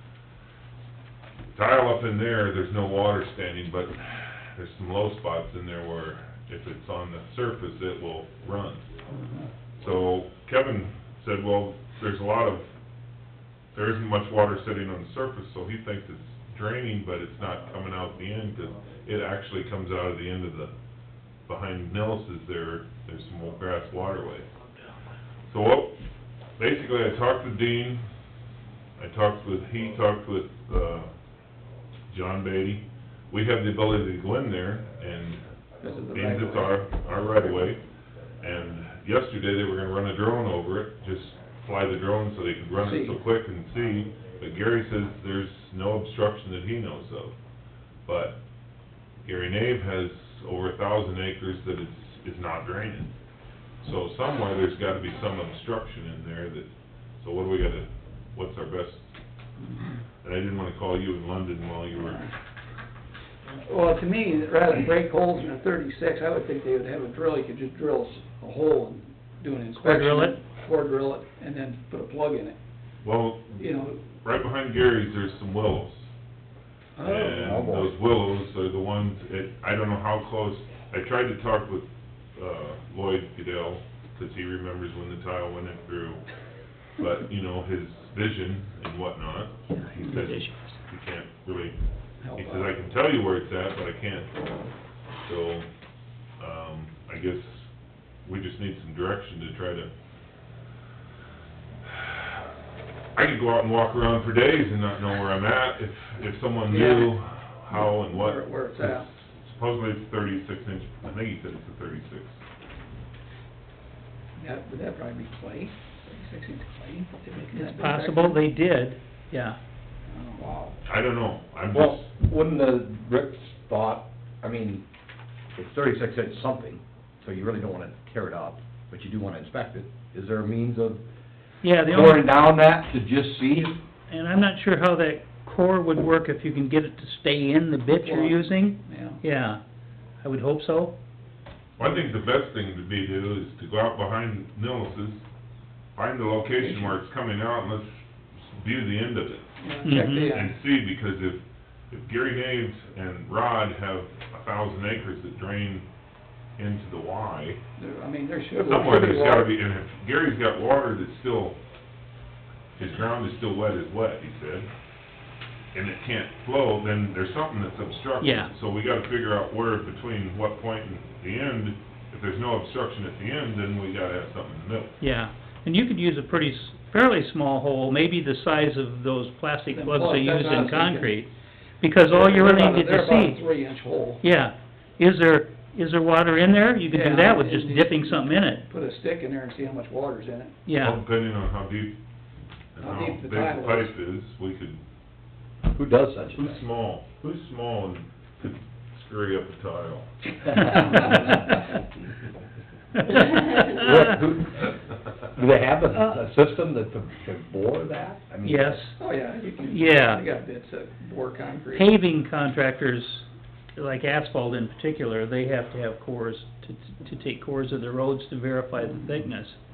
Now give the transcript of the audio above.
Tile up in there, there's no water standing, but there's some low spots in there where if it's on the surface, it will run. So Kevin said, well, there's a lot of, there isn't much water sitting on the surface, so he thinks it's draining, but it's not coming out the end, 'cause it actually comes out of the end of the, behind Nellis's there, there's some old grass waterway. So what, basically, I talked to Dean, I talked with, he talked with, uh, John Beatty. We have the ability to go in there and This is the means right it's our, our right of way. And yesterday, they were gonna run a drone over it, just fly the drone so they could run it so See. quick and see. But Gary says there's no obstruction that he knows of. But Gary Nave has over a thousand acres that is, is not draining. So somewhere, there's gotta be some obstruction in there that, so what do we gotta, what's our best? And I didn't wanna call you in London while you were, Well, to me, rather than break holes in a thirty-six, I would think they would have a drill, you could just drill s- a hole and do an inspection. Core drill it? Core drill it, and then put a plug in it, well, you know. right behind Gary's, there's some willows. Oh, And those willows are the ones, it, I don't know how close, I tried to talk with, uh, Lloyd Goodell, 'cause he remembers when the tile went in through, but, you know, his vision and whatnot, he said, you can't really, help he says, I out. can tell you where it's at, but I can't. So, um, I guess we just need some direction to try to... I could go out and walk around for days and not know where I'm at if, if someone knew how and what. Where it- where it's at. Supposedly it's thirty-six inch, I think he said it's a thirty-six. That, would that probably be clay, thirty-six inch clay? Did they do that It's back possible then? they did, yeah. Oh, Wow. I don't know, I'm Well, just, wouldn't the Rick's thought, I mean, it's thirty-six inch something, so you really don't wanna tear it up, but you do wanna inspect it. Is there a means of Yeah, the only, pouring down that to just see? and I'm not sure how that core would work if you can get it to stay in the bit you're Well- using. Yeah. Yeah, I would hope so. I think the best thing to be do is to go out behind Nelson's, find the location where it's coming out and let's view the end of it. Yeah, check Mhm. the, and see, because if, if Gary Naves and Rod have a thousand acres that drain into the Y, there- I mean, there should. there somewhere should there's water. gotta be, and if Gary's got water that's still, his ground is still wet as wet, he said, and it can't flow, then there's something that's obstructing. Yeah. So we gotta figure out where between what point and the end, if there's no obstruction at the end, then we gotta have something in the middle. Yeah, and you could use a pretty, s- fairly small hole, maybe the size of those plastic Them plugs they plugs, that's use what I in was thinking. concrete, because all you really need They're to about- They're about a see, three inch hole. yeah, is there, is there water in there? You could Yeah, do that with it just needs- dipping something in it, Put a stick in there and see how much water's in it. yeah. Well, Depending on how deep and How how deep the big the tile is. pipe is, we could Who does such a Who's thing? small, who's small and could scurry up a tile? What, who- Do they have a, a system that to, to bore that? I mean, Yes, Oh, yeah, you can. Yeah. You got bits of bore concrete. paving contractors, like asphalt in particular, they have to have cores, to, to take cores of the roads to verify the thickness.